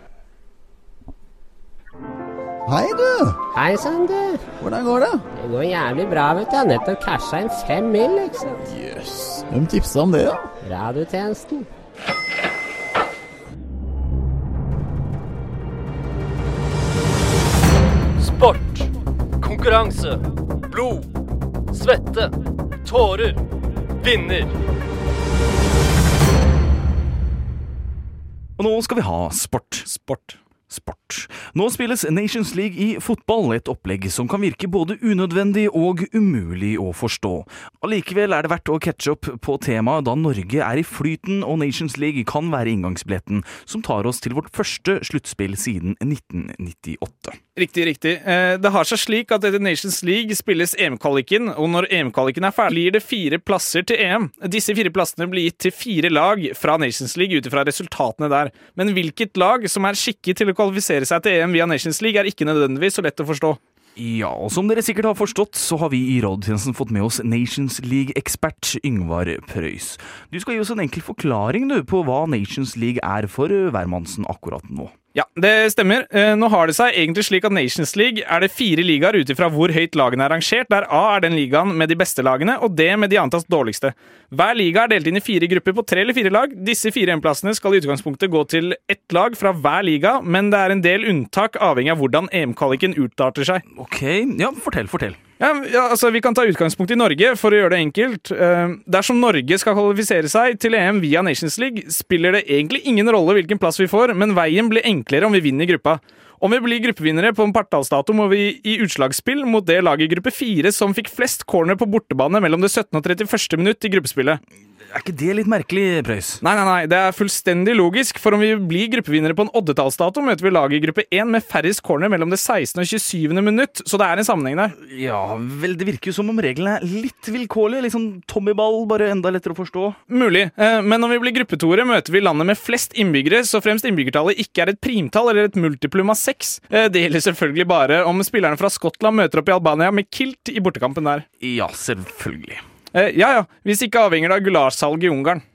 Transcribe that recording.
Hei, du. Hei sann, du. Hvordan går det? Det går jævlig bra, vet du. Jeg har nettopp casha inn fem mil, ikke sant. Jøss. Hvem tipsa om det, da? Radiotjenesten. Sport. Konkurranse. Blod. Svette. Tårer. Vinner. Og nå skal vi ha sport. Sport. Sport. Nå spilles Nations League i fotball, et opplegg som kan virke både unødvendig og umulig å forstå. Allikevel er det verdt å catche opp på temaet da Norge er i flyten og Nations League kan være inngangsbilletten som tar oss til vårt første sluttspill siden 1998. Riktig, riktig. Eh, Det har seg slik at etter Nations League spilles EM-kvaliken, og når EM-kvaliken er ferdig, blir det fire plasser til EM. Disse fire plassene blir gitt til fire lag fra Nations League ut ifra resultatene der. Men hvilket lag som er skikket til å kvalifisere seg til EM via Nations League, er ikke nødvendigvis så lett å forstå. Ja, og som dere sikkert har forstått, så har vi i Rådtjenesten fått med oss Nations League-ekspert Yngvar Prøys. Du skal gi oss en enkel forklaring du, på hva Nations League er for hvermannsen akkurat nå. Ja, det stemmer. Eh, Nå har det seg egentlig slik at Nations League er det fire ligaer ut ifra hvor høyt lagene er rangert, der A er den ligaen med de beste lagene, og D med de antatt dårligste. Hver liga er delt inn i fire grupper på tre eller fire lag. Disse fire EM-plassene skal i utgangspunktet gå til ett lag fra hver liga, men det er en del unntak avhengig av hvordan EM-kvaliken utarter seg. Ok, ja, fortell, fortell. Ja, ja, altså Vi kan ta utgangspunkt i Norge, for å gjøre det enkelt. Eh, dersom Norge skal kvalifisere seg til EM via Nations League, spiller det egentlig ingen rolle hvilken plass vi får, men veien blir enklere om vi vinner gruppa. Om vi blir gruppevinnere på en partallsdato, må vi i utslagsspill mot det laget i gruppe fire som fikk flest corner på bortebane mellom det 17. og 31. minutt i gruppespillet. Er ikke det litt merkelig, Preus? Nei, nei, nei, det er fullstendig logisk, for om vi blir gruppevinnere på en oddetallsdato, møter vi laget i gruppe 1 med færrest corner mellom det 16. og 27. minutt, så det er en sammenheng der. Ja, vel, det virker jo som om reglene er litt vilkårlige. Litt sånn Tommyball, bare enda lettere å forstå. Mulig, eh, men når vi blir gruppetoere, møter vi landet med flest innbyggere, så fremst innbyggertallet ikke er et primtall eller et multiplum av seks. Eh, Det gjelder selvfølgelig bare om spillerne fra Skottland møter opp i Albania med kilt i bortekampen der. Ja, selvfølgelig. Eh, Ja ja, hvis ikke avhenger det av gulasjsalg i Ungarn.